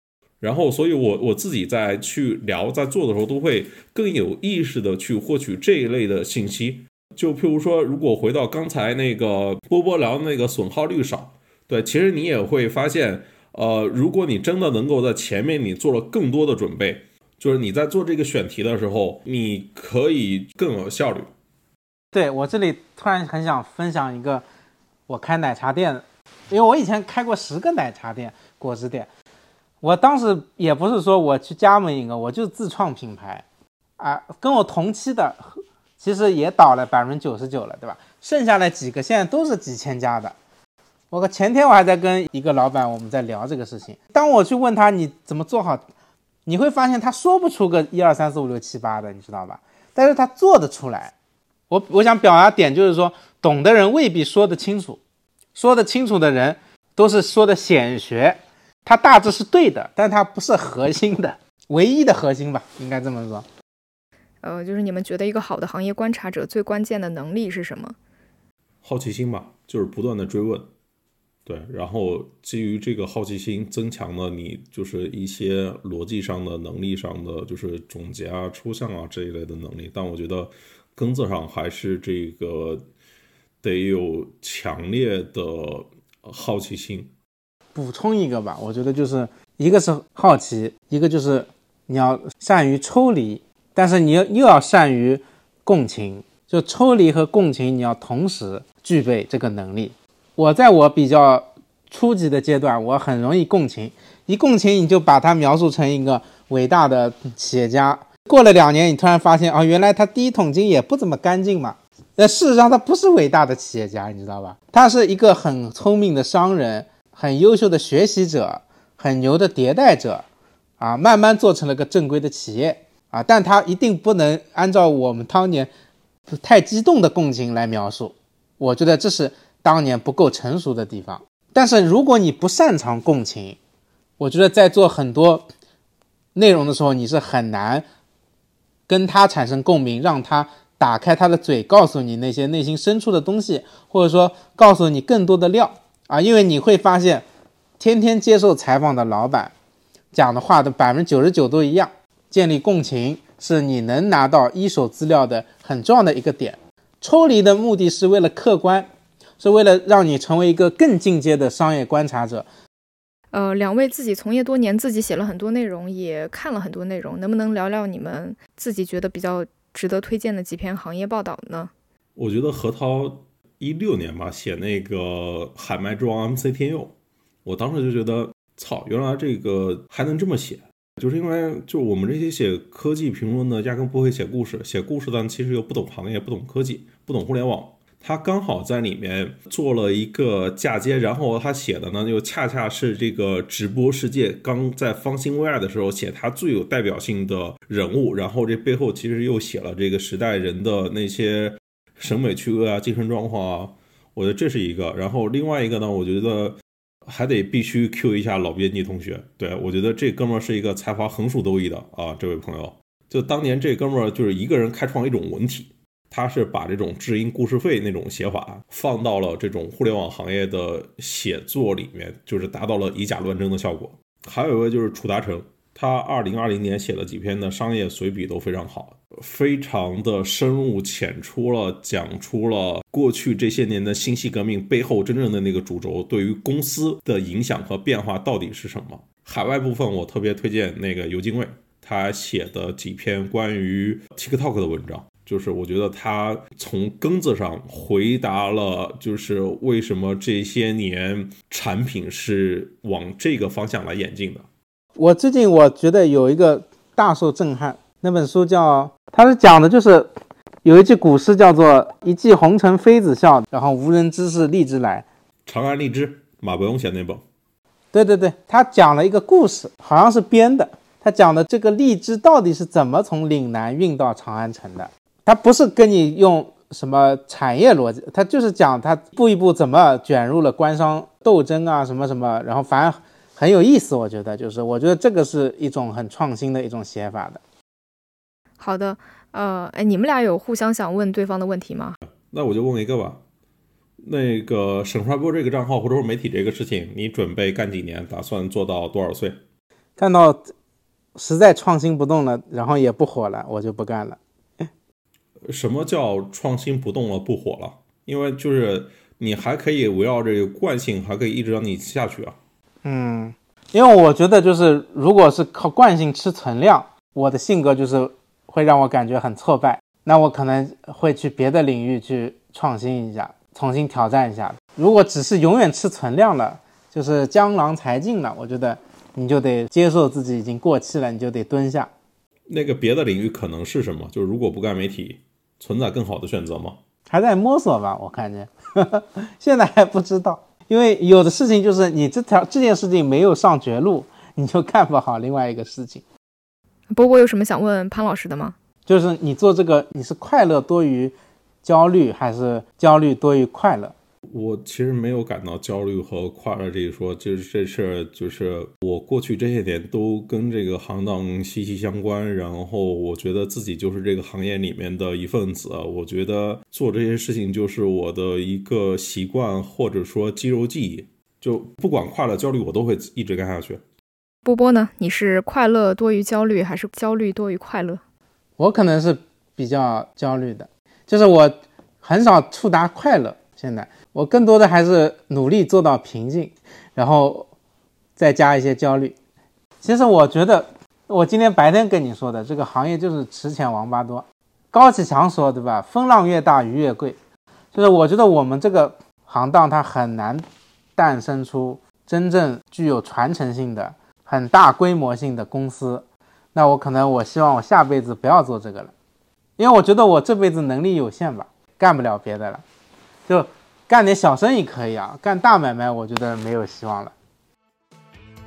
然后，所以我我自己在去聊在做的时候，都会更有意识的去获取这一类的信息。就譬如说，如果回到刚才那个波波聊那个损耗率少，对，其实你也会发现。呃，如果你真的能够在前面你做了更多的准备，就是你在做这个选题的时候，你可以更有效率。对我这里突然很想分享一个，我开奶茶店，因为我以前开过十个奶茶店、果汁店，我当时也不是说我去加盟一个，我就自创品牌，啊，跟我同期的其实也倒了百分之九十九了，对吧？剩下来几个现在都是几千家的。我个前天我还在跟一个老板，我们在聊这个事情。当我去问他你怎么做好，你会发现他说不出个一二三四五六七八的，你知道吧？但是他做得出来。我我想表达点就是说，懂的人未必说得清楚，说得清楚的人都是说的显学，他大致是对的，但他不是核心的，唯一的核心吧，应该这么说。呃，就是你们觉得一个好的行业观察者最关键的能力是什么？好奇心吧，就是不断的追问。对，然后基于这个好奇心，增强了你就是一些逻辑上的能力上的，就是总结啊、抽象啊这一类的能力。但我觉得根子上还是这个得有强烈的好奇心。补充一个吧，我觉得就是一个是好奇，一个就是你要善于抽离，但是你又又要善于共情，就抽离和共情你要同时具备这个能力。我在我比较初级的阶段，我很容易共情，一共情你就把他描述成一个伟大的企业家。过了两年，你突然发现，哦，原来他第一桶金也不怎么干净嘛。那事实上他不是伟大的企业家，你知道吧？他是一个很聪明的商人，很优秀的学习者，很牛的迭代者，啊，慢慢做成了个正规的企业啊。但他一定不能按照我们当年太激动的共情来描述。我觉得这是。当年不够成熟的地方，但是如果你不擅长共情，我觉得在做很多内容的时候，你是很难跟他产生共鸣，让他打开他的嘴，告诉你那些内心深处的东西，或者说告诉你更多的料啊，因为你会发现，天天接受采访的老板讲的话的百分之九十九都一样。建立共情是你能拿到一手资料的很重要的一个点。抽离的目的是为了客观。是为了让你成为一个更进阶的商业观察者。呃，两位自己从业多年，自己写了很多内容，也看了很多内容，能不能聊聊你们自己觉得比较值得推荐的几篇行业报道呢？我觉得何涛一六年吧写那个海麦之王 MC 天佑，我当时就觉得，操，原来这个还能这么写，就是因为就我们这些写科技评论的，压根不会写故事，写故事的其实又不懂行业，不懂科技，不懂互联网。他刚好在里面做了一个嫁接，然后他写的呢，又恰恰是这个直播世界刚在方兴未艾的时候写他最有代表性的人物，然后这背后其实又写了这个时代人的那些审美趣味啊、精神状况啊，我觉得这是一个。然后另外一个呢，我觉得还得必须 Q 一下老编辑同学，对我觉得这哥们儿是一个才华横竖都异的啊，这位朋友，就当年这哥们儿就是一个人开创一种文体。他是把这种知音故事会那种写法放到了这种互联网行业的写作里面，就是达到了以假乱真的效果。还有一位就是楚达成，他二零二零年写了几篇的商业随笔都非常好，非常的深入浅出了讲出了过去这些年的信息革命背后真正的那个主轴对于公司的影响和变化到底是什么。海外部分我特别推荐那个尤金卫，他写的几篇关于 TikTok 的文章。就是我觉得他从根子上回答了，就是为什么这些年产品是往这个方向来演进的。我最近我觉得有一个大受震撼，那本书叫，它是讲的就是有一句古诗叫做“一骑红尘妃子笑，然后无人知是荔枝来”。长安荔枝，马伯庸写那本。对对对，他讲了一个故事，好像是编的。他讲的这个荔枝到底是怎么从岭南运到长安城的？他不是跟你用什么产业逻辑，他就是讲他一步一步怎么卷入了官商斗争啊，什么什么，然后反而很有意思。我觉得就是，我觉得这个是一种很创新的一种写法的。好的，呃，哎，你们俩有互相想问对方的问题吗？那我就问一个吧。那个沈帅波这个账号或者说媒体这个事情，你准备干几年？打算做到多少岁？干到实在创新不动了，然后也不火了，我就不干了。什么叫创新不动了不火了？因为就是你还可以围绕这个惯性，还可以一直让你下去啊。嗯，因为我觉得就是如果是靠惯性吃存量，我的性格就是会让我感觉很挫败，那我可能会去别的领域去创新一下，重新挑战一下。如果只是永远吃存量了，就是江郎才尽了，我觉得你就得接受自己已经过气了，你就得蹲下。那个别的领域可能是什么？就是如果不干媒体。存在更好的选择吗？还在摸索吧，我看见，现在还不知道，因为有的事情就是你这条这件事情没有上绝路，你就干不好另外一个事情。波波有什么想问潘老师的吗？就是你做这个，你是快乐多于焦虑，还是焦虑多于快乐？我其实没有感到焦虑和快乐这一说，就是这事儿，就是我过去这些年都跟这个行当息息相关，然后我觉得自己就是这个行业里面的一份子，我觉得做这些事情就是我的一个习惯或者说肌肉记忆，就不管快乐焦虑，我都会一直干下去。波波呢？你是快乐多于焦虑，还是焦虑多于快乐？我可能是比较焦虑的，就是我很少触达快乐，现在。我更多的还是努力做到平静，然后再加一些焦虑。其实我觉得，我今天白天跟你说的这个行业就是池浅王八多。高启强说，对吧？风浪越大，鱼越贵。就是我觉得我们这个行当它很难诞生出真正具有传承性的、很大规模性的公司。那我可能我希望我下辈子不要做这个了，因为我觉得我这辈子能力有限吧，干不了别的了，就。干点小生意可以啊，干大买卖我觉得没有希望了。